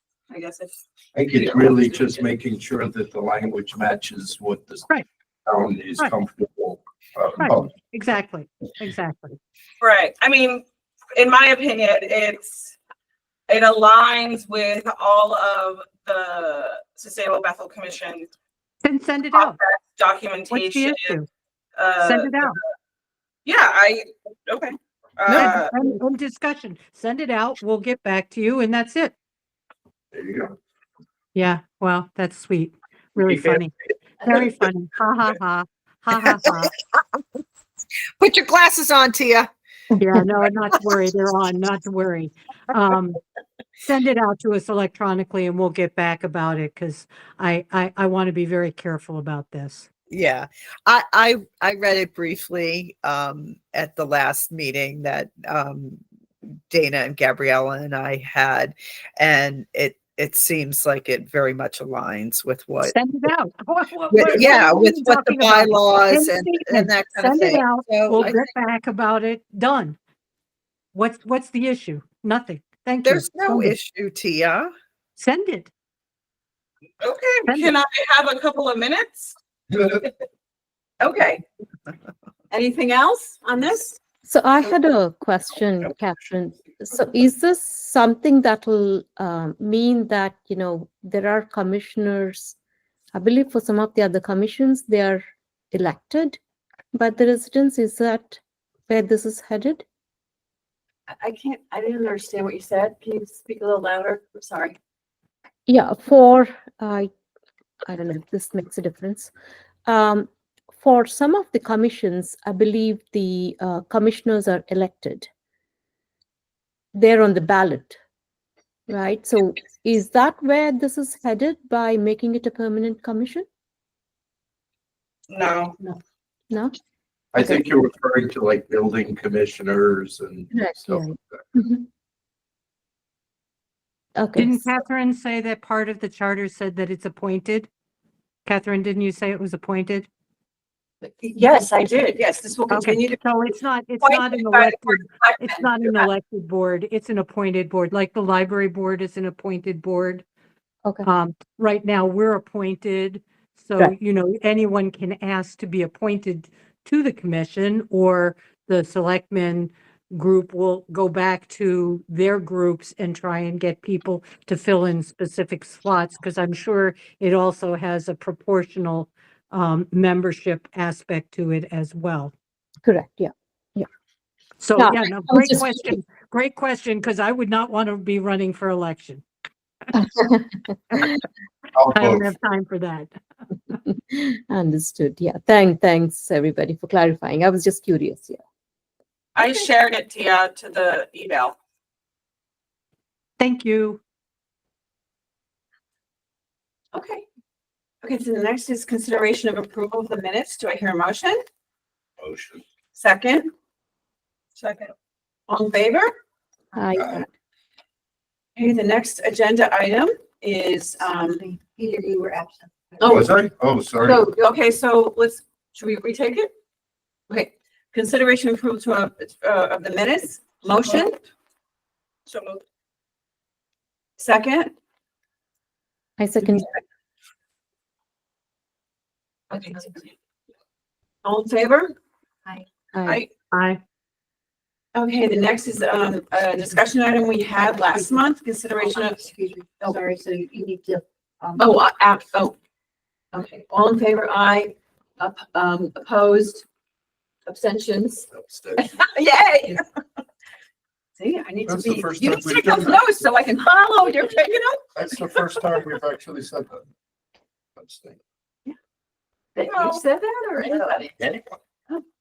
I guess if I think it's really just making sure that the language matches what the Right. town is Right. comfortable. uh, Right. about. Exactly, exactly. Right. I mean, in my opinion, it's, it aligns with all of the Sustainable Bethel Commission Then send it out. What's the documentation. issue? uh, Send it out. Yeah, I, okay. Uh, End- End end discussion. Send it out. We'll get back to you and that's it. There you go. Yeah, well, that's sweet. Really Very funny. Very funny. Ha ha ha. Ha ha ha. Put your glasses on, Tia. Yeah, no, not to worry. They're on, not to worry. Um, send it out to us electronically and we'll get back about it because I, I, I want to be very careful about this. Yeah, I, I, I read it briefly, um, at the last meeting that, um, Dana and Gabriella and I had, and it, it seems like it very much aligns with what, Send it out. What- what- with- what- what yeah, are we with what the talking about? bylaws Send and, and statements. that kind of Send it thing. out. So We'll I get back about it. Done. What's, what's the issue? Nothing. Thank you. There's no Send it. issue, Tia. Send it. Okay, Send it. can I have a couple of minutes? Okay. Anything else on this? So I had a question, Catherine. So is this something that will um, mean that, you know, there are commissioners, I believe for some of the other commissions, they are elected by the residents? Is that where this is headed? I- I can't, I didn't understand what you said. Can you speak a little louder? I'm sorry. Yeah, for, I, I don't know if this makes a difference. Um, for some of the commissions, I believe the uh, commissioners are elected. They're on the ballot, right? So is that where this is headed by making it a permanent commission? No, No? I think you're referring to like building commissioners and stuff. yeah. like that. Mhm. Okay, Didn't Catherine say that part of the charter said that it's appointed? Catherine, didn't you say it was appointed? Yes, I did. Yes, this will continue Okay, to. so it's not, it's not an Appointed by the elected, it's not an elected board, it's an appointed board, like the library board is an appointed board. okay, Um, right now, we're appointed, so, Right. you know, anyone can ask to be appointed to the commission or the selectmen group will go back to their groups and try and get people to fill in specific slots, because I'm sure it also has a proportional um, membership aspect to it as well. correct, yeah. So, Yeah, yeah, no, great just- question, great question, because I would not want to be running for election. I'll I don't vote. have time for that. Understood, yeah. Thank, thanks, everybody, for clarifying. I was just curious, yeah. I shared it, Tia, to the email. Thank you. Okay. Okay, so the next is consideration of approval of the minutes. Do I hear a motion? Motion. Second, Second. all in favor? Hi. Uh, Okay, the next agenda item is, um, Peter, you were absent. oh, Was I? Oh, sorry. So, okay, so let's, should we retake it? Okay, consideration approval to, uh, uh, of the minutes, motion, So moved. second? I second Okay. All in favor? I Bye. Okay, the next is, um, a discussion item we had last month, consideration of, Excuse me, sorry, so you need to. um, oh, uh, app, oh. Okay, all in favor, aye, Up- um, opposed, abstentions, That's that. yay! See, I need to That's the be, first you time need we've to take done those that. notes so I can follow, you're picking up. That's the first time we've actually said that. That's the- That No. you said that or anybody? Oh,